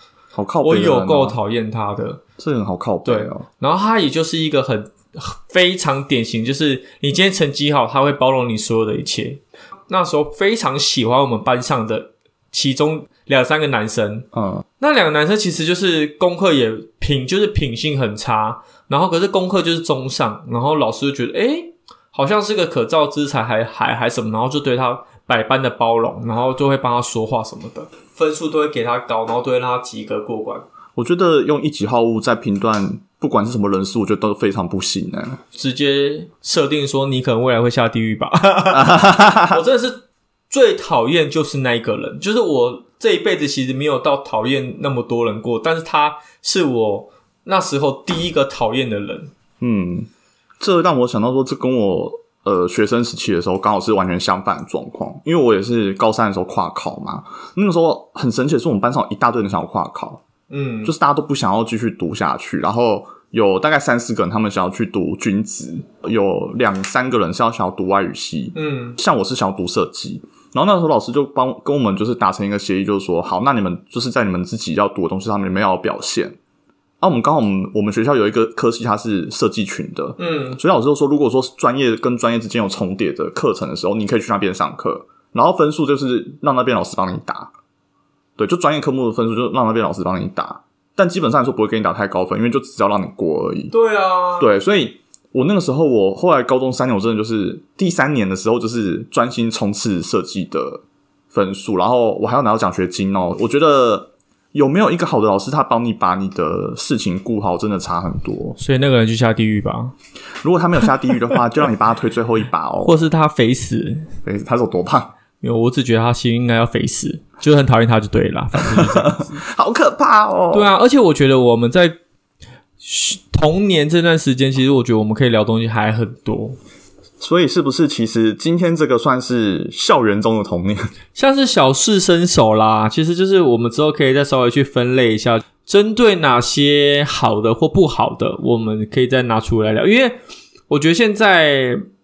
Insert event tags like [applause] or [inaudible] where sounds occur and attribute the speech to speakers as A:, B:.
A: 好靠北
B: 我
A: 的人哦，
B: 有够讨厌他的。
A: 这人好靠北哦，
B: 然后他也就是一个很非常典型，就是你今天成绩好，他会包容你所有的一切。那时候非常喜欢我们班上的其中两三个男生，
A: 嗯
B: 那两个男生其实就是功课也品，就是品性很差，然后可是功课就是中上，然后老师就觉得，诶，好像是个可造之才还，还还什么，然后就对他百般的包容，然后就会帮他说话什么的，分数都会给他高，然后都会让他及格过关，
A: 我觉得用一级好物在评断，不管是什么人数，我觉得都非常不行哎、
B: 直接设定说你可能未来会下地狱 [laughs] 吧。我真的是最讨厌就是那一个人，就是我这一辈子其实没有到讨厌那么多人过，但是他是我那时候第一个讨厌的人。
A: 嗯，这让我想到说，这跟我呃学生时期的时候刚好是完全相反的状况，因为我也是高三的时候跨考嘛。那个时候很神奇的是，我们班上有一大堆人想要跨考，
B: 嗯，
A: 就是大家都不想要继续读下去，然后。有大概三四个人，他们想要去读军职；有两三个人是要想要读外语系，
B: 嗯
A: 像我是想要读设计，然后那时候老师就帮跟我们就是达成一个协议，就是说好，那你们就是在你们自己要读的东西上面你们要有表现。啊，我们刚好我们我们学校有一个科系，它是设计群的，
B: 嗯
A: 所以老师就说，如果说是专业跟专业之间有重叠的课程的时候，你可以去那边上课，然后分数就是让那边老师帮你打。对，就专业科目的分数就让那边老师帮你打，但基本上来说不会给你打太高分，因为就只要让你过而已，。
B: 对啊，
A: 对，所以我那个时候，我后来高中三年，我真的就是第三年的时候，就是专心冲刺设计的分数，然后我还要拿到奖学金哦。我觉得有没有一个好的老师，他帮你把你的事情顾好，真的差很多。
B: 所以那个人去下地狱吧，
A: 如果他没有下地狱的
B: [laughs]
A: 话，就让你帮他推最后一把哦。
B: 或是他肥死，
A: 诶他是有多胖？
B: 因为我只觉得他心应该要肥死，就是很讨厌他就对了啦。反正就是这样
A: 好可怕
B: [laughs]
A: 哦！
B: 对，啊，而且我觉得我们在童年这段时间，其实我觉得我们可以聊东西还很多。
A: 所以是不是其实今天这个算是校园中的童年？
B: 像是小试身手啦，其实就是我们之后可以再稍微去分类一下，针对哪些好的或不好的，我们可以再拿出来聊。因为我觉得现在